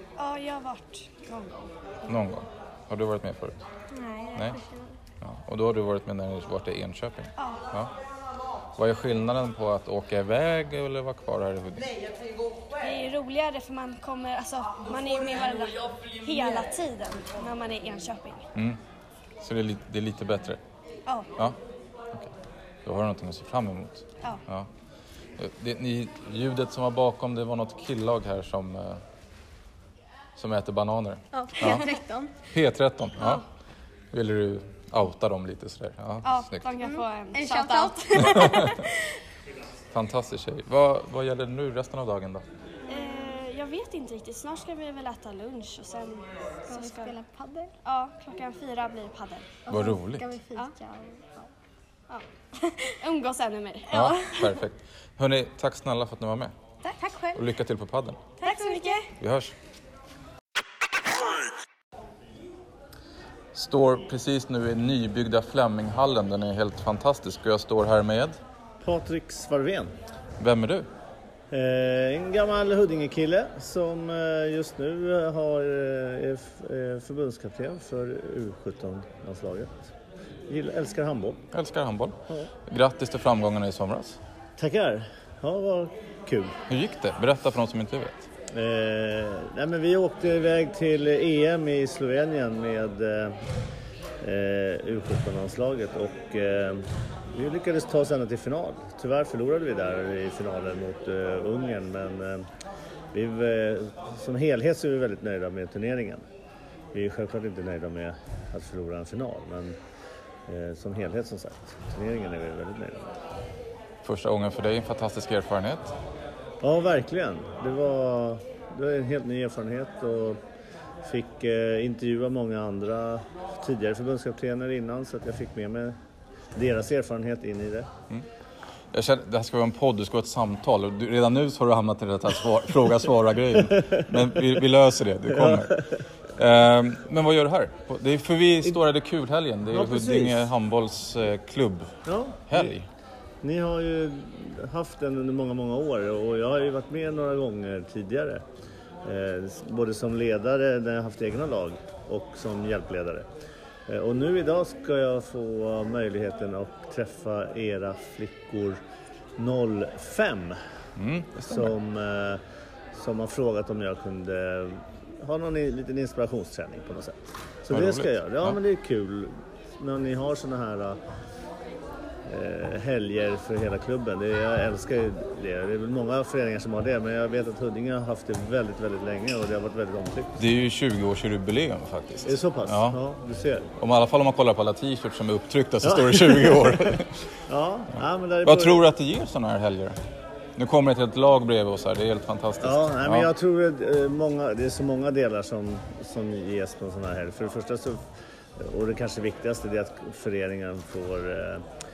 ja, jag har varit någon gång. Någon gång? Har du varit med förut? Nej. Nej. Ja. Och då har du varit med när ni varit i Enköping? Ja. Vad är skillnaden på att åka iväg eller vara kvar här i Huddinge? Det är ju roligare för man kommer, alltså man är ju med varandra hela tiden när man är i Enköping. Så det är, lite, det är lite bättre? Ja, Ja. Okej. Då har du någonting att se fram emot. ja. Ja. Eh, Det, ni, ljudet som var bakom, det var något killag här som, eh, som äter bananer. Ja, P13. P13, ja. Ville du outa dem lite sådär? Ja, ja de snyggt. kan få en Eh, En shoutout. shoutout. Fantastisk tjej. Vad, vad gäller nu resten av dagen då? Eh, jag vet inte riktigt, snart ska vi väl äta lunch och sen så Vi ska spelar padel. Ja, klockan fyra blir padel. Vad roligt. Ska vi fika? Umgås ännu mer. Ja, perfekt. Hörni, tack snälla för att ni var med. Tack. Tack själv. Och lycka till på padden. Tack så mycket! Vi hörs. Står precis nu i nybyggda Fleminghallen. Den är helt fantastisk. Och jag står här med... Patrik Svarven. Vem är du? Eh, En gammal Huddingekille som eh, just nu eh, har, eh, är f- är förbundskapten för U17-landslaget. Gillar- Älskar handboll. Jag älskar handboll. Grattis till framgångarna i somras. Tackar! Ja, vad kul. Hur gick det? Berätta för de som inte vet. Eh, nej men vi åkte iväg till EM i Slovenien med eh, eh, U17-landslaget och eh, vi lyckades ta oss ända till final. Tyvärr förlorade vi där i finalen mot eh, Ungern men eh, vi, eh, som helhet så är vi väldigt nöjda med turneringen. Vi är självklart inte nöjda med att förlora en final men eh, som helhet som sagt, turneringen är vi väldigt nöjda med. Första gången för dig, en fantastisk erfarenhet. Ja, verkligen. Det var, det var en helt ny erfarenhet och fick eh, intervjua många andra tidigare förbundskaptener innan så att jag fick med mig deras erfarenhet in i det. Jag känner, det här ska vara en podd, det ska vara ett samtal. Och Du, redan nu så har du hamnat i det här svar, fråga svara-grejen. Men vi, vi löser det, du kommer. Ehm, men vad gör du här? På- Det är för vi står här, det är kulhelgen. Det är Ja, precis. Huddinge handbollsklubb. Ja, Helg. Ni har ju haft den under många, många år och jag har ju varit med några gånger tidigare. Eh, både som ledare när jag haft egna lag och som hjälpledare. Eh, och nu idag ska jag få möjligheten att träffa era flickor 05 som, eh, som har frågat om jag kunde ha någon i- liten inspirationsträning på något sätt. Så Vad det ska jag roligt. göra. Ja, Ja. men det är kul när ni har såna här eh, helger för hela klubben. Det, jag älskar ju det. Det är väl många föreningar som har det men jag vet att Huddinge har haft det väldigt, väldigt länge och det har varit väldigt omtyckt. Det är ju 20-årsjubileum faktiskt. Är det så pass? Ja. ja du ser. Om, I alla fall om man kollar på alla t-shirts som är upptryckta så står det 20 år. Ja, ja. men där är Vad början. tror du att det ger sådana här helger? Nu kommer ett helt lag bredvid oss här, det är helt fantastiskt. Ja, nej, men jag tror att eh, många, det är så många delar som, som ges på en sån här helg. För det första så Och det kanske viktigaste är att föreningen får eh,